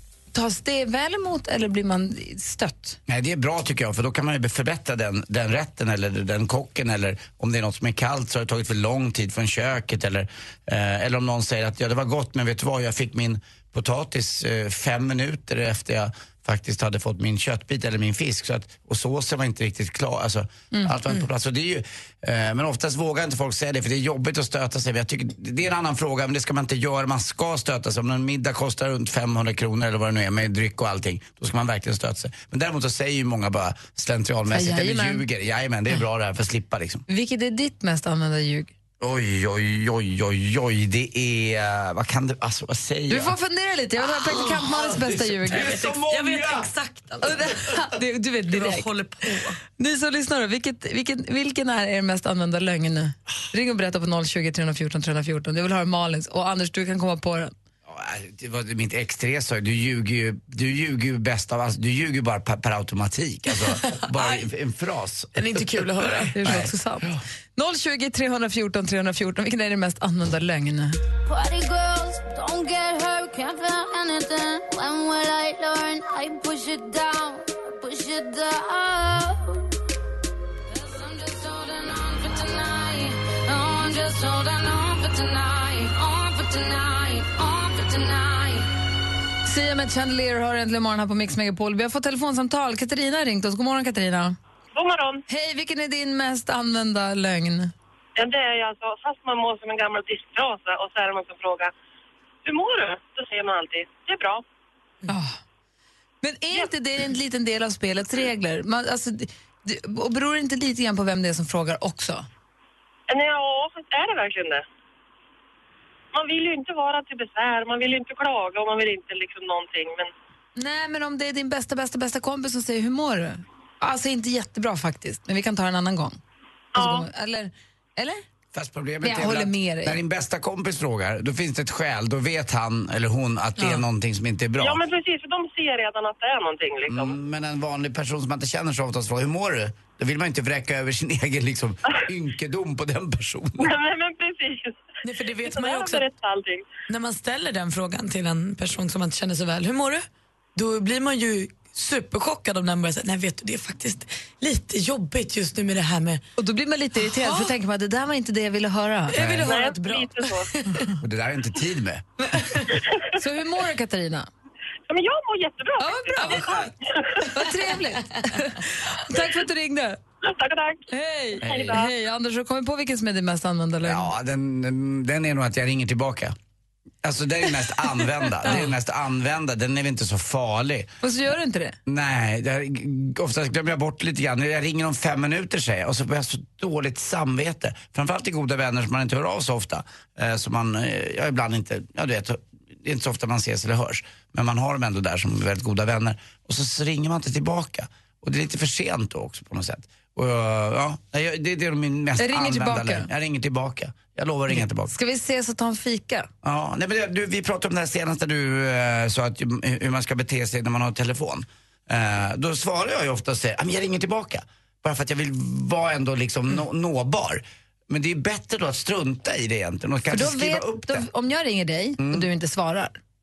Tas det väl emot eller blir man stött? Nej, det är bra tycker jag, för då kan man ju förbättra den, den rätten eller den kocken eller om det är något som är kallt så har det tagit för lång tid från köket eller, eh, eller om någon säger att ja, det var gott men vet du vad, jag fick min potatis eh, fem minuter efter jag faktiskt hade fått min köttbit eller min fisk så att, och såsen var inte riktigt klar. Alltså, Allt var inte på plats. Så det är ju, eh, men oftast vågar inte folk säga det för det är jobbigt att stöta sig. Jag tycker, det är en annan fråga, men det ska man inte göra. Man ska stöta sig. Om en middag kostar runt 500 kronor eller vad det nu är med dryck och allting, då ska man verkligen stöta sig. Men däremot så säger ju många bara slentrianmässigt eller Jajamän. ljuger. Jajamän, det är bra det här för att slippa liksom. Vilket är ditt mest använda ljug? Oj, oj, oj, oj, oj, det är, vad kan det, alltså vad säger Du jag? får fundera lite. Jag vill ha praktikant Malins bästa ljug. det är så Jag vet många! exakt. Alltså. Du, du vet Jag direkt. håller på. Ni som lyssnar, då, vilket, vilken, vilken är er mest använda lögn nu? Ring och berätta på 020 314 314. Jag vill höra Malins. Och Anders, du kan komma på den. Ja, Det var mitt ex Therese sa ju, du ljuger ju, du ljuger ju bäst av allt. Du ljuger ju bara per, per automatik. Alltså, bara en, en fras. Den är inte kul att höra. Det är också sant. 020 314 314. Vilken är din mest använda lögn? Party girls, don't get hurt, can't feel anything. When will I learn? I push it down, push it down. 'Cause I'm just holding on for tonight. Oh, on for tonight. Sia med Chandelier har äntligen morgon här på Mix Megapol. Vi har fått telefonsamtal. Katarina har ringt oss. God morgon Katarina. God morgon. Hej, vilken är din mest använda lögn? Ja, det är ju alltså, fast man mår som en gammal disktrasa och så är det någon som frågar Hur mår du? Då säger man alltid, det är bra. Ah. Men är inte det en liten del av spelets regler? Man, alltså, det, och beror det inte lite grann på vem det är som frågar också? Ja, är det verkligen det? Man vill ju inte vara till besvär, man vill ju inte klaga och man vill inte liksom någonting. Men Nej, men om det är din bästa, bästa, bästa kompis som säger hur mår du? Alltså inte jättebra faktiskt, men vi kan ta en annan gång. Och så Ja. Eller? Eller? Fast problemet Jag är håller att med dig. när din bästa kompis frågar, då finns det ett skäl. Då vet han eller hon att det är någonting som inte är bra. Ja, men precis, för de ser redan att det är någonting liksom. Mm, men en vanlig person som man inte känner så ofta frågar hur mår du? Då vill man inte vräka över sin egen liksom, ynkedom på den personen. Nej, men precis. Nej, för det vet Så man ju också. När man ställer den frågan till en person som man inte känner så väl, hur mår du? Då blir man ju superchockad om den börjar säga, nej vet du det är faktiskt lite jobbigt just nu med det här med... Och då blir man lite irriterad för tänker man att det där var inte det jag ville höra. Jag ville höra Nej, ett bra. lite så. Och det där är inte tid med. Så hur mår du Katarina? Ja, men jag mår jättebra. Ja, vad bra, vad skönt. Vad trevligt. tack för att du ringde. Tack och tack. Hej. Hej. Hej. Anders, har du kommit på vilken som är din mest använda lögn? Ja, den, den är nog att jag ringer tillbaka. Alltså det är mest använda. Det är mest använda. Den är väl inte så farlig. Och så gör du inte det? Nej, det här, oftast glömmer jag bort lite grann. Jag ringer om fem minuter säger jag och så får jag så dåligt samvete. Framförallt till goda vänner som man inte hör av så ofta. Eh, som man, eh, ja ibland inte, ja du vet, det är inte så ofta man ses eller hörs. Men man har dem ändå där som väldigt goda vänner. Och så, ringer man inte tillbaka. Och det är lite för sent då också på något sätt. Och, ja, det, det är min mest Jag ringer använda tillbaka. Jag ringer tillbaka. Jag lovar att ringa tillbaka. Ska vi ses och ta en fika? Ja, nej, men det, du, vi pratade om det här senast när du eh, sa att, hur man ska bete sig när man har telefon. Eh, då svarar jag ju ofta och säger att jag ringer tillbaka. Bara för att jag vill vara ändå liksom nå, nåbar. Men det är bättre då att strunta i det egentligen och kanske då skriva vet, upp då, det. om jag ringer dig och du inte svarar,